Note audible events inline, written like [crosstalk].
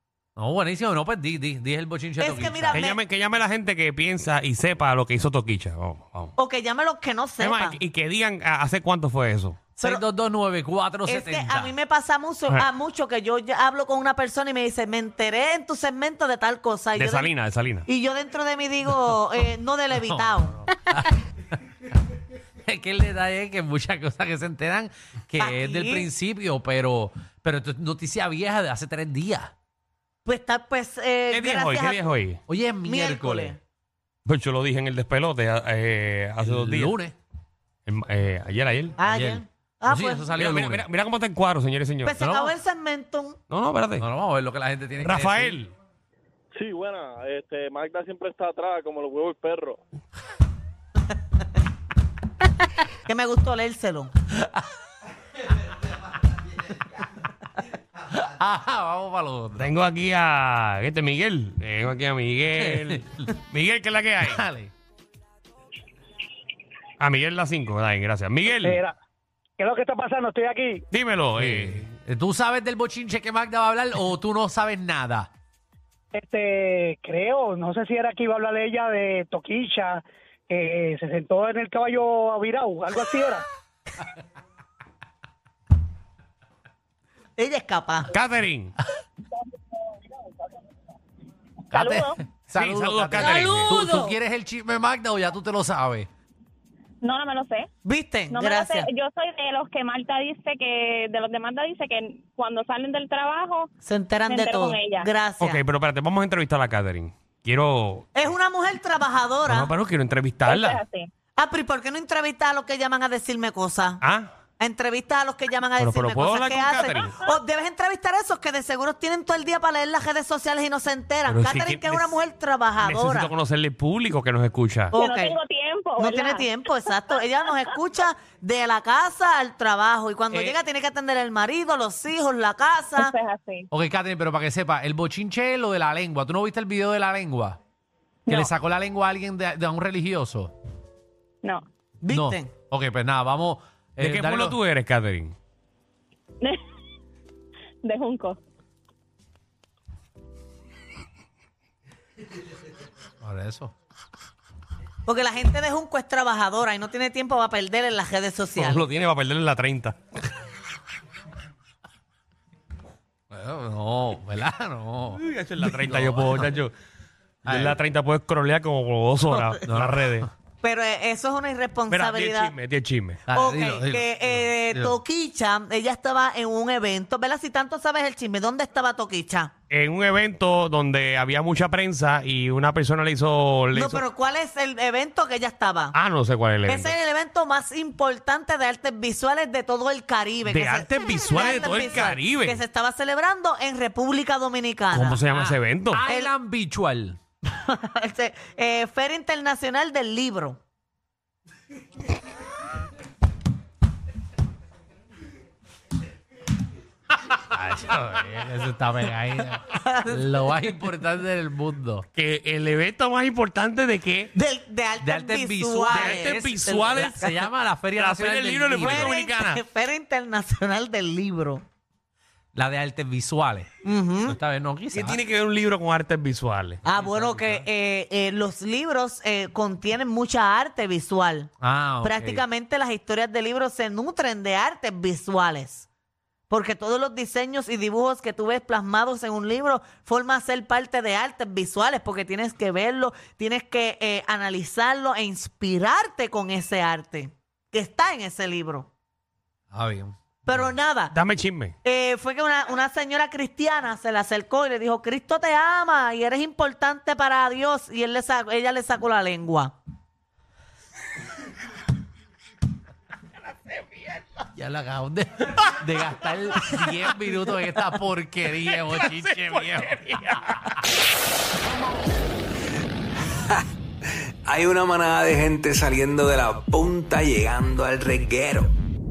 No, buenísimo. No, pues di, di, di el bochinche Es de que Toquicha. mira- Que llame, que llame la gente que piensa y sepa lo que hizo Toquicha. Vamos, vamos. O que llame los que no Es más, sepan. y que digan a- hace cuánto fue eso. pero- 6229470. Es que a mí me pasa mucho, Ajá. a mucho que yo ya hablo con una persona y me dice, me enteré en tu segmento de tal cosa. Y, de yo, de- Salina, de Salina. y yo dentro de mí digo, eh, no del evitado. [laughs] Es que el detalle es eh? que muchas cosas que se enteran que Aquí. es del principio, pero, pero esto es noticia vieja de hace tres días. Pues está, pues. eh, ¿Qué día es gracias hoy? ¿Qué a- día es hoy? Hoy es Miércoles. miércoles. Pues yo lo dije en el despelote eh, hace dos días. Lunes. Em- eh, ayer, ayer. Ayer. Ayer. Ah, Sí, pues. eso Mira, salió mira, lunes. mira- mira cómo está el cuadro, señores y señores. pues se No, acabó el segmento. No, no, espérate. Eh, No, no, vamos a ver lo que la gente tiene que decir. [laughs] Rafael. Sí, bueno, este, Magda siempre está atrás, como los huevos del perro. Que me gustó leérselo. Ajá, vamos para lo otro. Tengo aquí a. Este Miguel. Tengo aquí a [laughs] Miguel. Miguel, ¿qué es la que hay? Dale. A Miguel la 5, gracias. Miguel, ¿qué es lo que está pasando? Estoy aquí. dímelo. eh, Eh, ¿Tú sabes del bochinche que Magda va a hablar o tú no sabes nada? Este, creo, no sé si era que iba a hablar ella de Toquicha, que se sentó en el caballo avirado, algo así era. Ella es capaz. Catherine. Saludos. Cate- Sí, saludos, Cate. Catherine. ¿Tú, tú quieres el chisme Magda o ya tú te lo sabes? No, no me lo sé. ¿Viste? No me lo Gracias. sé. Yo soy de los que Marta dice que, de los de Marta dice que cuando salen del trabajo, Se enteran Me de entero todo. con ella. Gracias. Ok, pero espérate, vamos a entrevistar a Catherine. Quiero. Es una mujer trabajadora. No, pero quiero eso es entrevistarla. pues, así. Ah, pero ¿y por qué no entrevistas a los que llaman a decirme cosas? Ah, Entrevista a los que llaman a Pero- decirme pero ¿puedo hablar cosas que con hacen. Catherine? O debes entrevistar a esos que de seguro tienen todo el día para leer las redes sociales y no se enteran. Pero si Catherine, que- que es una neces- mujer trabajadora. necesito conocerle el público que nos escucha. Yo Ok. no tengo tiempo. No ¿verdad? tiene tiempo, exacto. Ella nos escucha de la casa al trabajo y cuando Eh. llega tiene que atender el marido, los hijos, la casa. Eso es Pues, así. Ok, Catherine, pero para que sepa, el bochinche es lo de la lengua. ¿Tú no viste el video de la lengua? Que le sacó la lengua a alguien de, de a un religioso. No. [laughs] No. ¿Viste? Ok, pues nada, vamos. ¿De eh, qué dale pueblo lo- tú eres, Catherine? de Junco. Ahora eso. Porque la gente de Junco es trabajadora y no tiene tiempo para perder en las redes No sociales. Pues lo tiene para perder en la 30. Bueno, no, ¿verdad? No. [laughs] En la 30 yo puedo, chacho. Yo en la 30 puedo scrollear como por dos horas en las redes. Pero eh, eso es una Mira, 10 irresponsabilidad. chisme, 10 chisme. Dale, ok, dilo, dilo, que dilo, eh, dilo. Toquicha, ella estaba en un evento, ¿verdad? Si tanto sabes el chisme, ¿dónde estaba Toquicha? En un evento donde había mucha prensa y una persona le hizo. le No, hizo- pero ¿cuál es el evento que ella estaba? Ah, no sé cuál es el evento. Ese es el evento más importante de artes visuales de todo el Caribe. De que se- [laughs] artes visuales de artes todo el visuales, Caribe. Que se estaba celebrando en República Dominicana. ¿Cómo se llama ese evento? Ah. Island Visual. [laughs] Este, eh, Feria Internacional del Libro. Eso [laughs] está pegadito. Lo más importante del mundo. que el evento más importante de que Del- de artes, De artes visuales. visuales. De artes [laughs] visuales. Se llama la Feria La Nacional Feria del del Libro de Libro. Puerto Rico. Dominicana. Feria Internacional del Libro. La de artes visuales. Ujú. Esta vez no quise. ¿Qué tiene que ver un libro con artes visuales? Ah, bueno, que eh, eh, los libros eh, contienen mucha arte visual. Ah, ok. Prácticamente las historias de libros se nutren de artes visuales. Porque todos los diseños y dibujos que tú ves plasmados en un libro forman ser parte de artes visuales, porque tienes que verlo, tienes que eh, analizarlo e inspirarte con ese arte. que está en ese libro. Ah, bien. Pero nada, Dame chisme. eh, fue que una, una señora cristiana se le acercó y le dijo, Cristo te ama y eres importante para Dios. Y él le sa- ella le sacó la lengua. Ya la acaban de, de gastar 10 minutos en esta [laughs] porquería, bochinche viejo. Hay una manada de gente saliendo de la punta llegando al reguero.